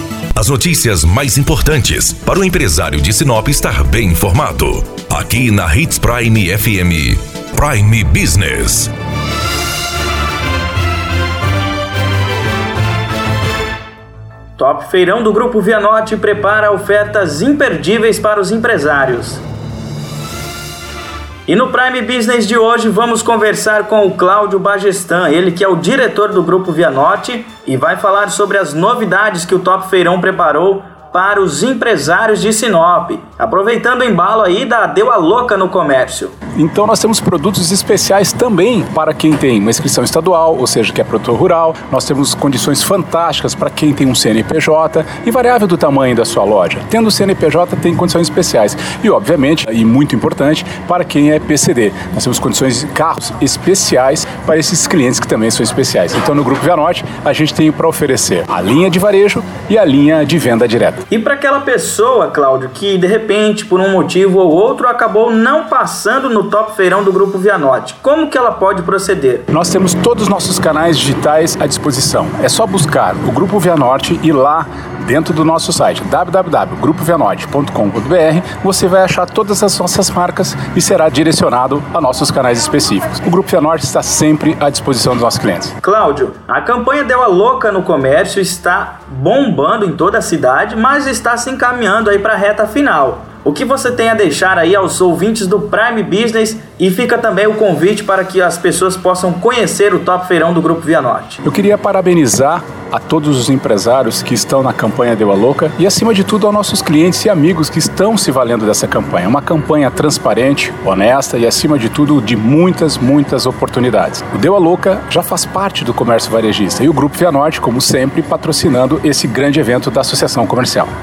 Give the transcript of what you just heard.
As notícias mais importantes para o empresário de Sinop estar bem informado. Aqui na Hits Prime FM. Prime Business. Top Feirão do Grupo Vianote prepara ofertas imperdíveis para os empresários. E no Prime Business de hoje vamos conversar com o Cláudio Bagestan, ele que é o diretor do Grupo Vianote e vai falar sobre as novidades que o Top Feirão preparou para os empresários de Sinop, aproveitando o embalo aí da Deu a Louca no Comércio. Então nós temos produtos especiais também para quem tem uma inscrição estadual, ou seja, que é produtor rural. Nós temos condições fantásticas para quem tem um CNPJ, invariável do tamanho da sua loja. Tendo CNPJ tem condições especiais. E obviamente, e muito importante, para quem é PCD. Nós temos condições de carros especiais para esses clientes que também são especiais. Então no Grupo Vianote a gente tem para oferecer a linha de varejo e a linha de venda direta. E para aquela pessoa, Cláudio, que de repente, por um motivo ou outro, acabou não passando no top feirão do Grupo Vianote, como que ela pode proceder? Nós temos todos os nossos canais digitais à disposição. É só buscar o Grupo Vianorte e lá dentro do nosso site www.grupovianote.com.br você vai achar todas as nossas marcas e será direcionado a nossos canais específicos. O Grupo Vianorte está sempre à disposição dos nossos clientes. Cláudio, a campanha Deu a Louca no Comércio está bombando em toda a cidade, mas está se encaminhando aí para a reta final. O que você tem a deixar aí aos ouvintes do Prime Business e fica também o convite para que as pessoas possam conhecer o Top Feirão do Grupo Via Norte. Eu queria parabenizar a todos os empresários que estão na campanha Deu a Louca e, acima de tudo, aos nossos clientes e amigos que estão se valendo dessa campanha. Uma campanha transparente, honesta e, acima de tudo, de muitas, muitas oportunidades. O Deu a Louca já faz parte do comércio varejista e o Grupo Via Norte, como sempre, patrocinando esse grande evento da Associação Comercial.